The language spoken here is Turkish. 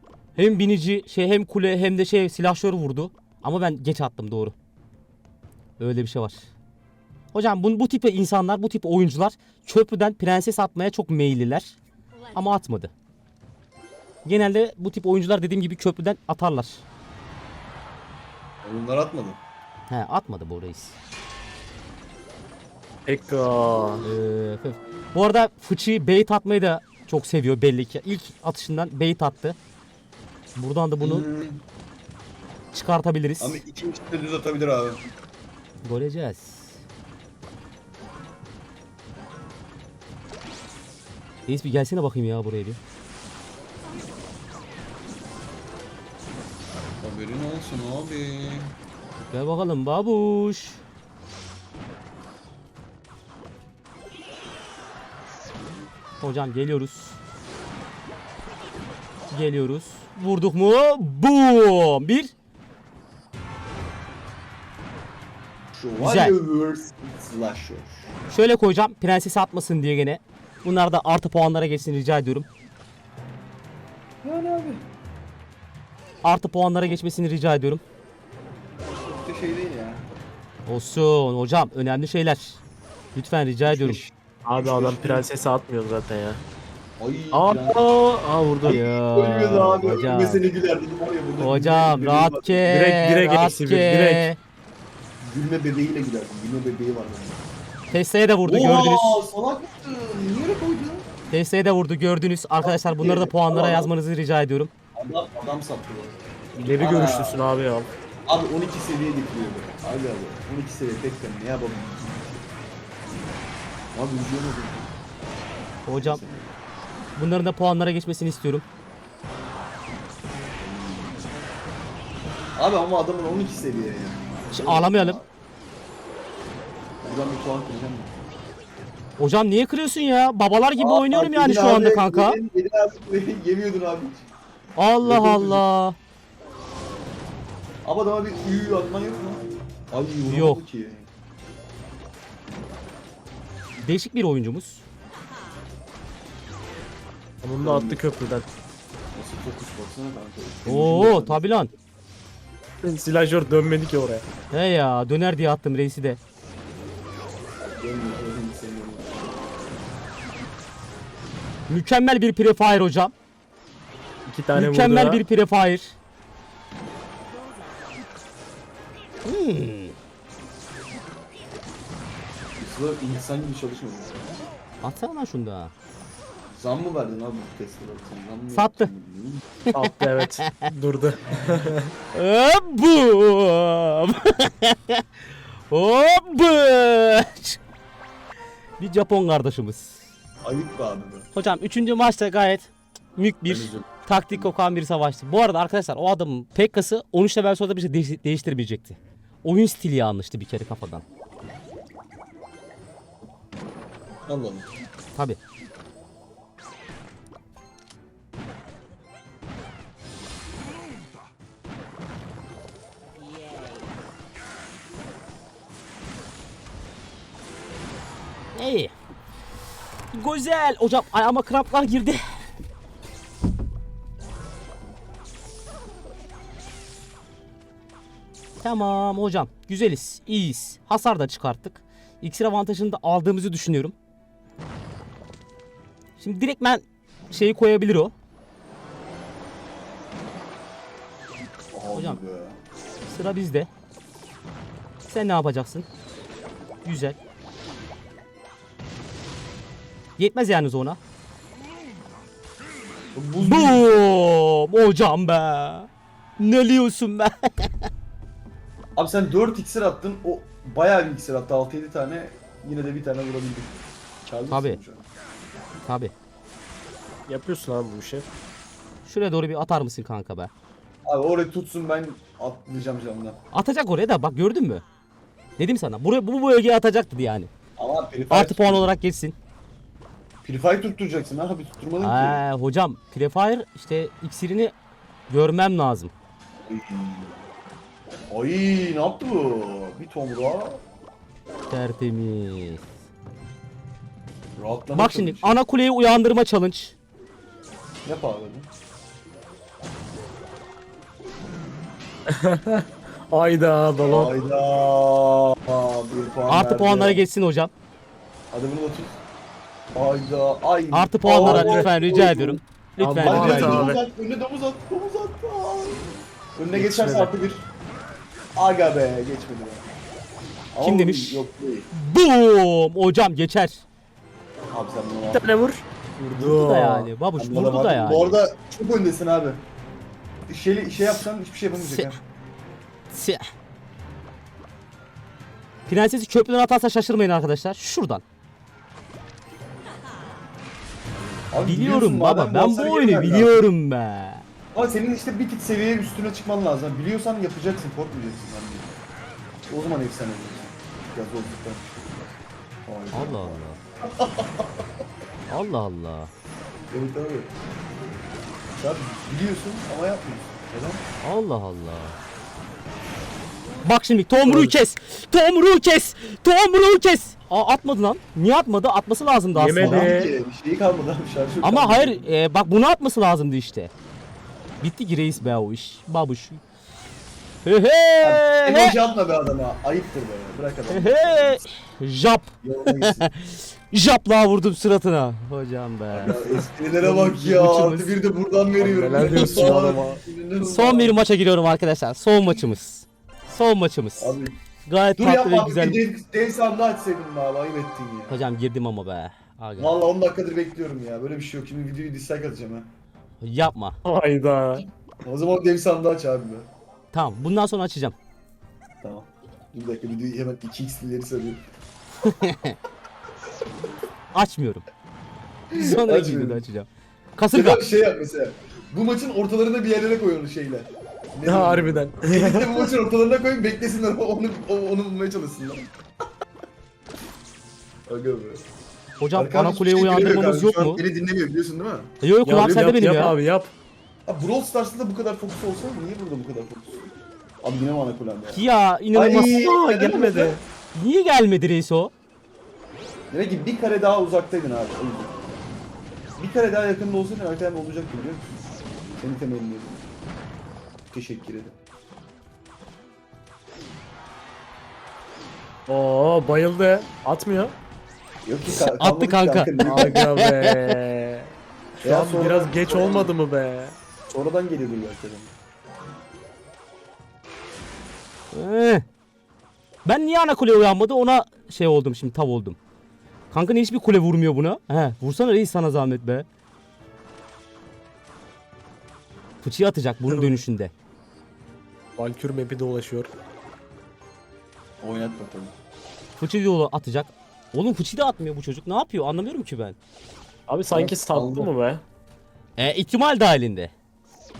Hem binici şey hem kule hem de şey silahşör vurdu. Ama ben geç attım doğru. Öyle bir şey var. Hocam bu, bu tip insanlar bu tip oyuncular köprüden prenses atmaya çok meyilliler. Ama atmadı. Genelde bu tip oyuncular dediğim gibi köprüden atarlar. Bunlar atmadı. He atmadı bu reis. Ekka. Ee, bu arada fıçıyı bait atmayı da çok seviyor belli ki. İlk atışından bait attı. Buradan da bunu Hmm. çıkartabiliriz. Ama ikinci de düz atabilir abi. Göreceğiz. Reis bir gelsene bakayım ya buraya bir. Haberin olsun abi. Gel bakalım babuş. Hocam geliyoruz. Geliyoruz. Vurduk mu? Boom! Bir. Güzel. Şöyle koyacağım. Prensesi atmasın diye gene. Bunlar da artı puanlara geçsin rica ediyorum. Yani abi. Artı puanlara geçmesini rica ediyorum. Şey değil ya. Olsun hocam önemli şeyler. Lütfen rica ediyorum. Abi adam prensesi atmıyor zaten ya. Ay. Aa, aa vurdu. Ya Ölmüyordu abi. hocam. Ölmesene gülerdim var ya burada. Hocam gülme rahat var. Direkt- direkt rahat eksi bir, direkt. Gülme bebeğiyle gülerdim. Gülme bebeği var. Testeye de vurdu Oha, gördünüz. salak mısın? Niye öyle koydun? Testeye de vurdu gördünüz. Arkadaşlar bunları da puanlara yazmanızı rica ediyorum. Adam, adam sattı bu. İleri görüşlüsün abi ya. Abi 12 seviye getiriyor bu. Abi abi 12 seviye tekten ne yapalım? Abi üzüyorum. Hocam bunların da puanlara geçmesini istiyorum. Abi ama adamın 12 seviye ya. Hiç ağlamayalım. Buradan bir puan kıracağım. Hocam niye kırıyorsun ya? Babalar gibi Aa, oynuyorum yani şu anda kanka. Yemiyordun abi. Allah Allah. Ama daha bir üyü atman yok mu? Abi vuramadı Yok. ki. Değişik bir oyuncumuz. Onun da attı köprüden. Nasıl fokus baksana kanka. Oo tabi lan. Silajör dönmedi ki oraya. He ya döner diye attım reisi de. Mükemmel bir prefire hocam. İki tane Mükemmel vurdu. bir prefire. Hmm. Sıla insan gibi çalışmadı. Atsana lan şunu da. Zam mı verdin abi bu? Sen Zam mı Sattı. yaptın? Attı evet. Durdu. Hop bum. Hop. Bir Japon kardeşimiz. Ayıp be abi. Hocam 3. maçta gayet mük bir üzüldüm. taktik kokan bir savaştı. Bu arada arkadaşlar o adamın Pekka'sı 13 level sonra bir şey değiş- değiştirmeyecekti. Oyun stili yanlıştı bir kere kafadan. Allah Allah. Tabi. İyi. Güzel. Hocam ayağıma kramplar girdi. Tamam hocam. Güzeliz. iyiyiz. Hasar da çıkarttık. İksir avantajını da aldığımızı düşünüyorum. Şimdi direkt ben şeyi koyabilir o. Abi Hocam. Be. Sıra bizde. Sen ne yapacaksın? Güzel. Yetmez yalnız ona. Buz. Boom! Hocam be. Ne diyorsun be? Abi sen 4 iksir attın. O bayağı bir iksir attı. 6-7 tane. Yine de bir tane vurabildik. Kârdasın Tabii. şu an. Tabi. Yapıyorsun abi bu işi. Şuraya doğru bir atar mısın kanka be? Abi orayı tutsun ben atlayacağım camdan. Atacak oraya da bak gördün mü? Dedim sana. Buraya bu bölgeye atacaktı yani. Ama Purify Artı puan olarak geçsin. Purify tutturacaksın abi tutturmadın ki. Hocam Prefire işte iksirini görmem lazım. Ay ne yaptı bu? Bir tomruğa Tertemiz. rahatlama Bak şimdi çalışıyor. ana kuleyi uyandırma challenge. Yap abi. Ayda balon. Hayda. Aa, Bir puan Artı verdi. puanlara geçsin hocam. Hadi bunu da tut. Hayda. Ay. Artı puanlara Ay, lütfen ay, rica ay. ediyorum. Lütfen Aman rica Hadi ediyorum. abi. domuz at. Önüne domuz at. Domuz at. Ay. Önüne geçerse artı bir. Aga be geçmedi be. Kim bu demiş? Yok değil. Boom! Hocam geçer. Abi sen bunu Bir tane vur. Vurdu. Vurdu da yani. Babuş Anladım vurdu da yani. Bu arada çok öndesin abi. Şey, şey yapsan hiçbir şey yapamayacak ha. Siyah. Prensesi köprüden atarsa şaşırmayın arkadaşlar. Şuradan. Abi Biliyorum baba. Ben bu hasarı oyunu lazım. biliyorum be. Ama senin işte bir tık seviye üstüne çıkman lazım. Biliyorsan yapacaksın, korkmayacaksın. Yani. O zaman efsane olacaksın. Yaz olduktan. Vay be. Allah Allah. Allah Allah. Evet abi. Sen biliyorsun ama yapmıyorsun. Neden? Allah Allah. Bak şimdi tomruğu kes. Tomruğu kes. Tomruğu kes. Aa atmadı lan. Niye atmadı? Atması lazımdı aslında. Yemedi. Adam bir şeyi kalmadı abi şarjı Ama kalmadı. hayır e, bak bunu atması lazımdı işte. Bitti ki reis be o iş. Babuş. He he. Emoji atma be adama. Ayıptır be. Bırak adamı. He he. Jap. Yoluna gitsin. Japla vurdum suratına. Hocam be. Ya Esprilere bak ya. Artı bir de buradan veriyorum. Neler diyorsun adama? inanılmaz. Son bir maça giriyorum arkadaşlar. Son maçımız. Son maçımız. Abi Gayet dur tatlı ve güzel. Dev, dev sandığı açsaydın be abi. Ayıp ettin ya. Hocam girdim ama be. Aga. Valla 10 dakikadır bekliyorum ya. Böyle bir şey yok. Şimdi videoyu dislike atacağım ha. Yapma. Hayda. O zaman dev sandığı aç abi be. Tamam bundan sonra açacağım. Tamam. Bir dakika videoyu hemen 2x'lileri sarıyorum. Açmıyorum. Sonraki Açmıyorum. videoda açacağım. Kasırga. da şey yap mesela. Bu maçın ortalarına bir yerlere koy onu şeyle. Ne Ha, harbiden. Bu maçın ortalarına koyun beklesinler onu o- onu bulmaya çalışsınlar. Aga be. Hocam Arkadan ana hiçbir kuleyi şey göremiyor uyandırmamız yok Şu an mu? Beni dinlemiyor biliyorsun değil mi? Yok yok kulağım sende yap, benim yap ya. abi yap. Abi Brawl Stars'ta da bu kadar fokus olsa niye burada bu kadar fokus? Abi yine mi ana kulağım ya? Ya inanılmaz. Ay, Aa neden gelmedi. burada? Niye gelmedi reis o? Demek ki bir kare daha uzaktaydın abi. o yüzden. Bir kare daha yakında olsaydın arkadan olacaktı biliyor musun? Seni temelliyorum. Teşekkür ederim. Oo bayıldı. Atmıyor. Yok ki ka- Attı kanka. Aga be. Şu Ya an sonra- biraz geç sonra- olmadı mı be? Sonradan geliyordur belki de. Eh. Ben niye ana kule uyanmadı ona şey oldum şimdi tav oldum. Kanka niye hiçbir kule vurmuyor buna? He vursana reis sana zahmet be. Fıçıyı atacak bunun dönüşünde. Valkür map'i dolaşıyor. Oynat bakalım. Fıçıyı yolu atacak. Oğlum fıçıyı da atmıyor bu çocuk. Ne yapıyor anlamıyorum ki ben. Abi sanki sattı mı be? E, ihtimal dahilinde.